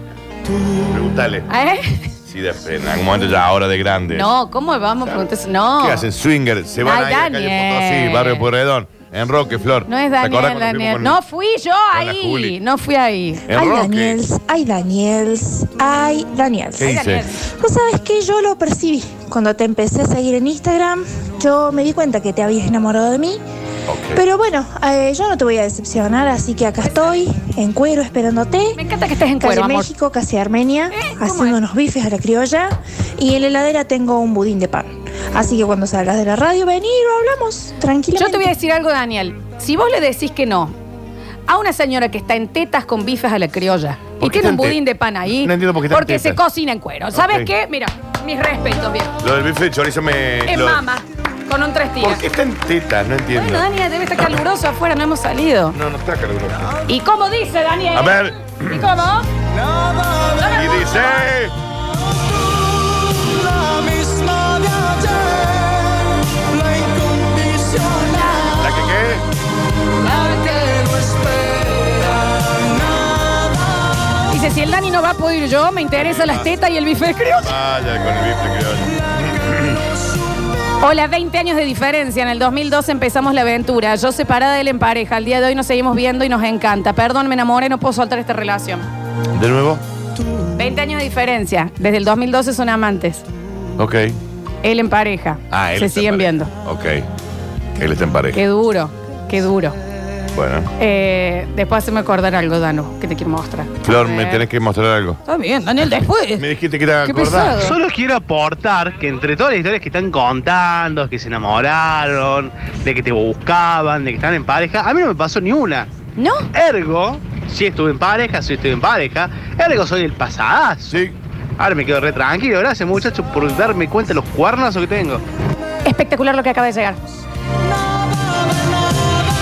Pregúntale ¿Eh? si de, en algún momento ya ahora de grande. No, ¿cómo vamos a preguntar eso? No. Este, ¿Qué hacen? Swinger, se van Ay, a ir a calle Daniel. Potosí, barrio Pueyrredón, en Roque, Flor. No es ¿Te Daniel, acordás cuando fuimos Daniel. con- No fui yo la Juli? ahí. No fui ahí. En Ay, Roque. Daniels, ay, Daniels, ay, Daniels. ¿Qué dice? Daniel. Vos sabés que yo lo percibí. Cuando te empecé a seguir en Instagram, yo me di cuenta que te habías enamorado de mí Pero bueno, eh, yo no te voy a decepcionar, así que acá estoy, en cuero, esperándote. Me encanta que estés en Calle cuero, amor. Eh, México, casi Armenia, haciendo unos bifes a la criolla. Y en la heladera tengo un budín de pan. Así que cuando salgas de la radio, vení y lo hablamos, tranquilamente. Yo te voy a decir algo, Daniel. Si vos le decís que no a una señora que está en tetas con bifes a la criolla y qué tiene un tan te- budín de pan ahí, No entiendo por qué tan porque se tetas. cocina en cuero. ¿Sabes Ok. qué? Mira, mis respetos, bien. Lo del bife de chorizo me. Es lo- mama, con un tres tiras. Porque está en tetas, no entiendo. Bueno, Daniel, debe estar caluroso afuera, no hemos salido. No, no está caluroso. ¿Y cómo dice, Daniel? A ver. ¿Y cómo? Y dice. ¿La que Dice, si el Dani no va a poder ir yo, me interesa Ah. las tetas y el bife de criolla. Vaya con el bife Hola, 20 años de diferencia. En el 2012 empezamos la aventura. Yo separada de él en pareja. Al día de hoy nos seguimos viendo y nos encanta. Perdón, me enamoré, no puedo soltar esta relación. criollo. ¿De nuevo? 20 años de diferencia. Desde el 2012 son amantes. Ok. Él en pareja. Ah, él Se está siguen en viendo. Ok. Él está en pareja. Qué duro, qué duro. Bueno. Eh, después haceme acordar algo, Danu, que te quiero mostrar. Flor, A me ver. tenés que mostrar algo. Está bien, Daniel, después. Me dijiste que era Qué pesado. Solo quiero aportar que entre todas las historias que están contando, que se enamoraron, de que te buscaban, de que están en pareja, a mí no me pasó ni una. ¿No? Ergo, si estuve en pareja, si estuve en pareja, ergo soy el pasadazo. Sí. Ahora me quedo re tranquilo. Gracias, muchachos, por darme cuenta de los cuernazos que tengo. Espectacular lo que acaba de llegar.